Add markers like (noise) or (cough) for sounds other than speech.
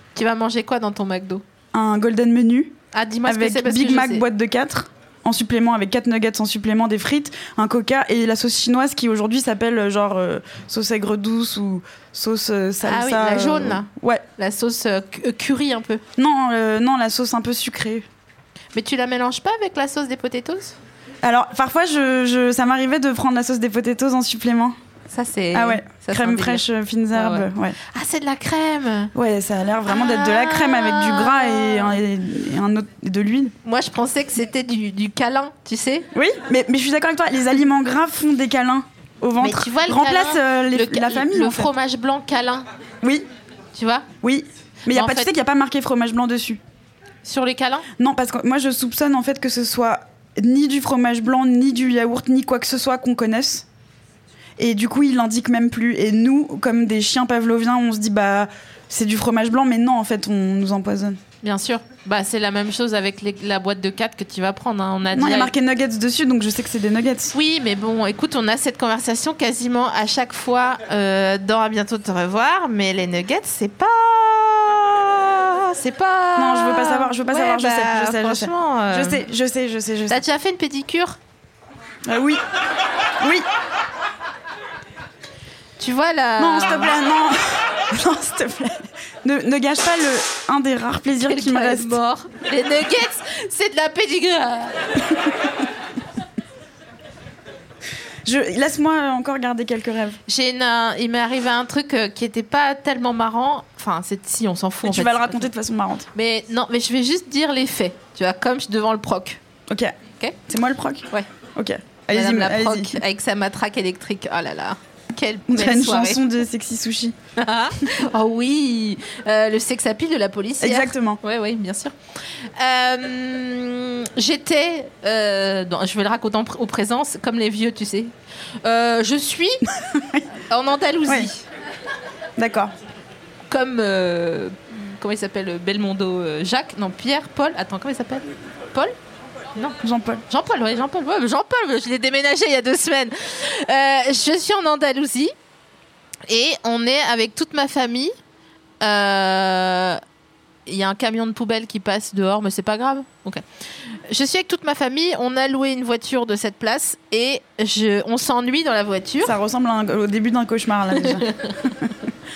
Tu vas manger quoi dans ton McDo Un golden menu Ah, dis-moi ce que avec c'est parce que Big je Mac sais. boîte de 4 en supplément avec 4 nuggets en supplément des frites, un coca et la sauce chinoise qui aujourd'hui s'appelle euh, genre euh, sauce aigre douce ou sauce euh, salsa. Ah oui, la euh, jaune, là. Ouais. La sauce euh, cu- euh, curry un peu. Non, euh, non, la sauce un peu sucrée. Mais tu la mélanges pas avec la sauce des potatoes Alors parfois je, je- ça m'arrivait de prendre la sauce des potatoes en supplément. Ça c'est ah ouais, ça, c'est un crème délire. fraîche, euh, fines herbes, ouais. Ah c'est de la crème. ouais. ça a l'air vraiment d'être de la crème avec du gras et, Ah. un- et un autre, et de l'huile. Moi je pensais que c'était du, du câlin, tu sais. Oui, mais, mais je suis d'accord avec toi, les aliments gras font des câlins au ventre. tu vois, le Remplace câlin, euh, les- ca- la famille le en fait. fromage blanc câlin, Oui, tu vois, oui. Mais y a En pas, fait- tu sais qu'il n'y a pas marqué fromage blanc dessus. sur les câlins. Non, parce que moi je soupçonne en fait que ce soit ni du fromage blanc, ni du yaourt, ni quoi que ce soit qu'on connaisse. Et du coup, il l'indique même plus. Et nous, comme des chiens pavloviens, on se dit bah c'est du fromage blanc, mais non, en fait, on nous empoisonne. Bien sûr. Bah c'est la même chose avec les- la boîte de 4 que tu vas prendre. hein. On a Non, il dit y a à- marqué nuggets dessus, donc je sais que c'est des nuggets. Oui, mais bon, écoute, on a cette conversation quasiment à chaque fois euh, dans à bientôt te revoir, mais les nuggets, c'est pas, c'est pas. Non, je veux pas savoir, je veux pas Ouais, savoir, je bah, sais, je sais, je sais. franchement, euh, Je sais, je sais, je sais, je sais. T'as déjà fait une pédicure Ah oui, oui. Tu vois la. Non, s'il te plaît, non, (laughs) non, s'il te plaît. Ne, ne gâche pas le un des rares plaisirs qui me (laughs) Quelqu'un est reste. mort. Les nuggets, c'est de la pédigrée. Je- Laisse-moi encore garder quelques rêves. J'ai une, euh, il m'est arrivé un truc euh, qui était pas tellement marrant. Enfin, bah, c'est si on s'en fout. Et en tu fait. vas le raconter de façon marrante. Mais non, mais je vais juste dire les faits. Tu vois, comme je suis devant le proc. Ok. Ok. C'est moi le proc Ouais. Ok. Madame Allez-y, la proc allez-y. avec sa matraque électrique. Oh là là. Quelle On dirait belle une soirée. chanson de Sexy Sushi. (laughs) oh oui, Euh, le sex appeal de la police. Exactement. Oui, oui, bien sûr. Euh, J'étais, euh, dans- je vais le raconter en pr- au présent, c'est comme les vieux, tu sais. Euh, (laughs) je suis en Andalousie, Ouais. D'accord. comme euh, comment il s'appelle, Belmondo, euh, Jacques, non Pierre, Paul. Attends, comment il s'appelle Paul Non. Jean-Paul. Jean-Paul, ouais, Jean-Paul, ouais, Jean-Paul, je l'ai déménagé il y a deux semaines. Euh, je suis en Andalousie et on est avec toute ma famille. Euh, Il y a un camion de poubelle qui passe dehors, mais c'est pas grave. Ok. Je suis avec toute ma famille. On a loué une voiture de cette place et je, on s'ennuie dans la voiture. Ça ressemble à un- au début d'un cauchemar, là, (laughs) déjà.